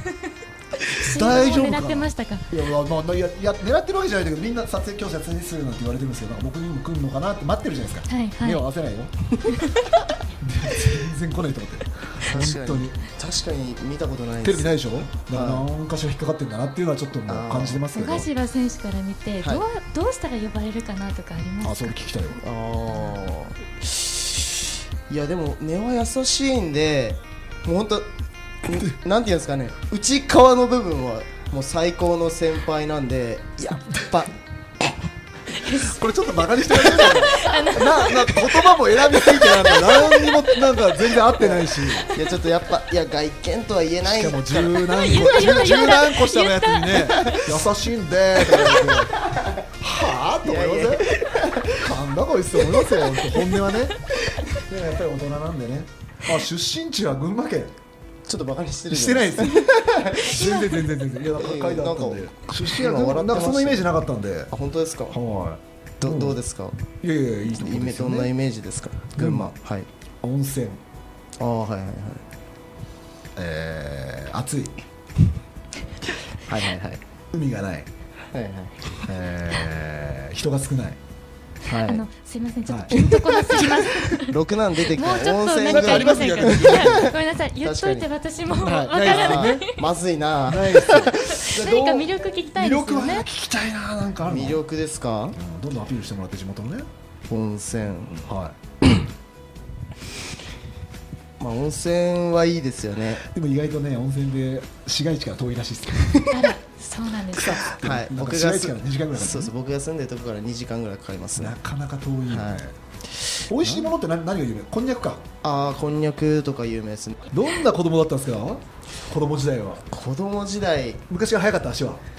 信号を大丈夫か狙ってましたかいや,、まあ、いやいや狙ってるわけじゃないんだけどみんな撮影今日撮影するなんて言われてるんですけどなんか僕にも来るのかなって待ってるじゃないですか、はいはい目を合わ せないよで全然来ないと思ってい本当に確かに見たことないテレビないいでしょだから何か所引っかかってるんだなっていうのはちょっともう感じてますけ小ど頭選手から見て、はいどうどうしたら呼ばれるかなとかありあますそかれ聞きたいよあーいやでも根は優しいんでもう本当んなんていうんですかね内側の部分はもう最高の先輩なんでやっぱこれちょっとバカにしてるけど なな言葉も選びすぎてなんか何にもなんか全然合ってないししいやちょっとやっぱいや外見とは言えないかも十から何個十十何個下のやつにね優しいんでとか言ってはあと思いませんなんだこいつと思いますよ本当本音はねでもやっぱり大人なんでねあ出身地は群馬県ちょっとバカにしてるしてないいです全然全然全然いやだから書いてあったんいやいでやなん出身は群今馬笑ってなましたんかそのイメージなかったんであ本当ですかはどうんどうですかいいやいやいいとこイでメすどよんなイねメージですか群群馬馬はい温泉ああはいはいはいえー暑いはいはいはい海がないはいえー人が少ないはいあはのすいませんちょっとピンとこなすぎます、い六男出てきもたうちょっと温泉なんかありませんか、はいごめんなさい言っといて確私もわはいからない、あーまずいなないですよ 何か魅力聞きたい魅です力よはね聞ねきたいななんかあるの魅力ですかうんどんどんアピールしてもらって地元のね温泉はいまあ温泉はいいですよねでも意外とね温泉で市街地から遠いらしいですねあらそうなんですかはいなんか僕市が街地すから2時間ぐらいかかるそうそう僕が住んでるとこから二時間ぐらいかかりますねなかなか遠いよね、はい美味しいものって何何が有名こんにゃくかああこんにゃくとか有名ですねどんな子供だったんですか子供時代は子供時代昔は早かった足は